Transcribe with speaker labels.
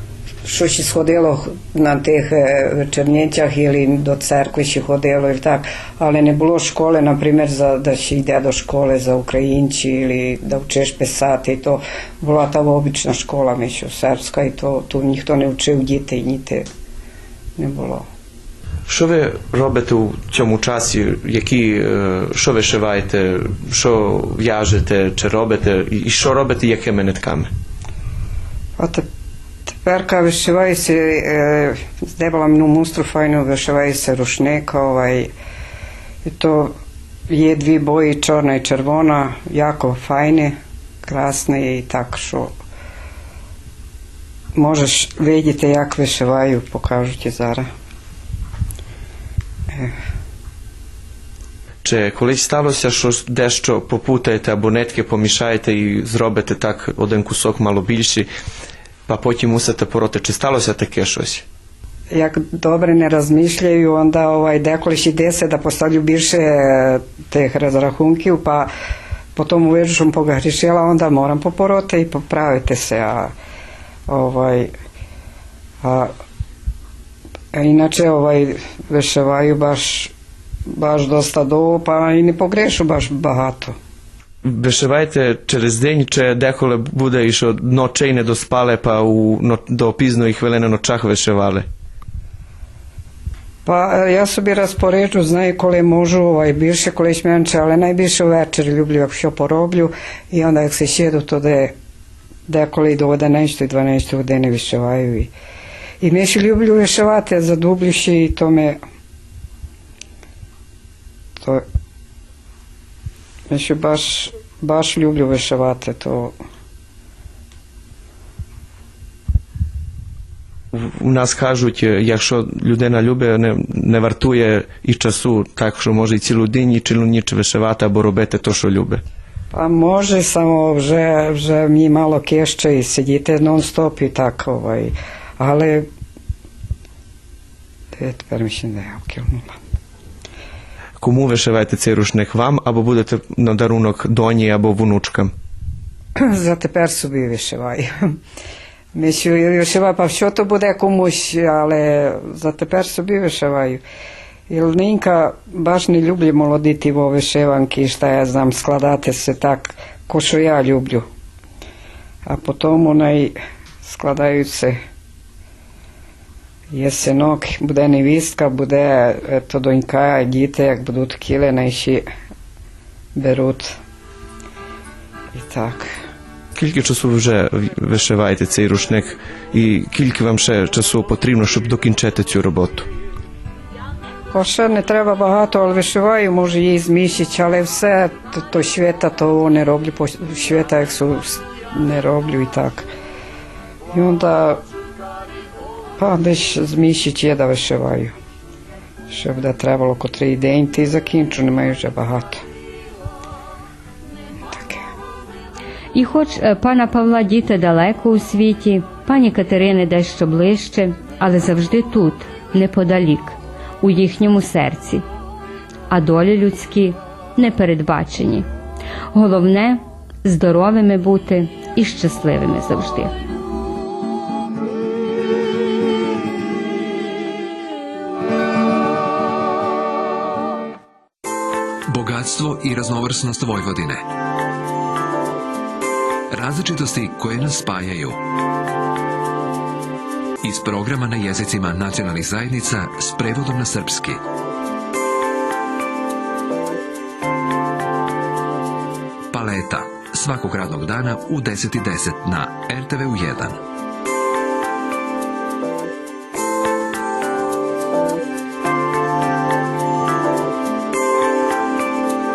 Speaker 1: що ще сходило на тих е, вечернєцях до церкви ще ходило і так, але не було школи, наприклад, за, да ще йде до школи за українці, или да вчиш писати, то була та обична школа, мішу, сербська, і то тут ніхто не вчив дітей, ніти не було.
Speaker 2: Що ви робите у цьому часі? Які, е, що вишиваєте, що в'яжете, чи робите, і що робите, якими нитками?
Speaker 1: А тепер вишивається, здебала мну мустру файно вишивається рушник, ovaj, і то є дві бої, чорна і червона, яко файне, красне і так, що можеш видіти, як вишиваю, покажу ті зараз.
Speaker 2: Чи колись сталося, що дещо попутаєте або нитки помішаєте і зробите так один кусок мало більший, а потім мусите пороти? Чи сталося таке щось?
Speaker 1: Як добре не розмішляю, ovaj, деколи йде се да поставлю більше е, тих розрахунків, па потім увижу, що погрішила, onda moram попороти і поправити се. А, ovaj, а, а іначе ovaj, вишиваю баш, баш доста довго, па і не погрешу баш багато.
Speaker 2: Вишиваєте через день, чи деколи не доспали, хвилини вишивали?
Speaker 1: Па я собі розпоряджу, знаю, коли можу, ovaj, більше, колись менше, але найбільше ввечері люблю, як що пороблю, і onda як се сіду туди, деколи до 11 12 години вишиваю. І, і ми ще люблю вишивати, задублюще, і то ми, то, ще баш, баш люблю вишивати, то
Speaker 2: У нас кажуть, е, якщо людина любить, не, не вартує і часу, так що може і цілу день, і цілу ніч вишивати або робити те, що любить.
Speaker 1: А може, само вже, вже мені мало кеще і сидіти нон-стоп і так. Ovaj. Але тепер ми ще не вкинула.
Speaker 2: Кому вишиваєте цей рушник? Вам або будете на дарунок доні або внучкам?
Speaker 1: За тепер собі вишиваю. Мислю, вишиваю, па що то буде комусь, але за тепер собі вишиваю. Jer Ninka baš ne ljublje moloditi ove veševanki, šta ja znam, skladate se tak, ko što ja ljublju. A se jesenok, bude nevistka, bude eto donjka, dite, jak budut kile, najši беруть. І так.
Speaker 2: Скільки часу ви вже вишиваєте цей рушник, і скільки вам ще часу потрібно, щоб докінчити цю роботу?
Speaker 1: О, ще не треба багато, але вишиваю, може її зміщить, але все то, то швета, то не роблю, по швета, як не роблю і так. І онда па десь зміщить є, да вишиваю. Ще буде trebalo котрий день, ти закінчу, немає вже багато. Таке.
Speaker 3: І хоч пана Павла діти далеко у світі, пані Катерини дещо ближче, але завжди тут, неподалік, у їхньому серці. А долі людські непередбачені. Головне здоровими бути і щасливими завжди.
Speaker 4: Bogatstvo i raznovrsnost Vojvodine. Različitosti koje nas spajaju. Iz programa na jezicima nacionalnih zajednica s prevodom na srpski. Paleta. Svakog radnog dana u 10.10 10 na RTV 1.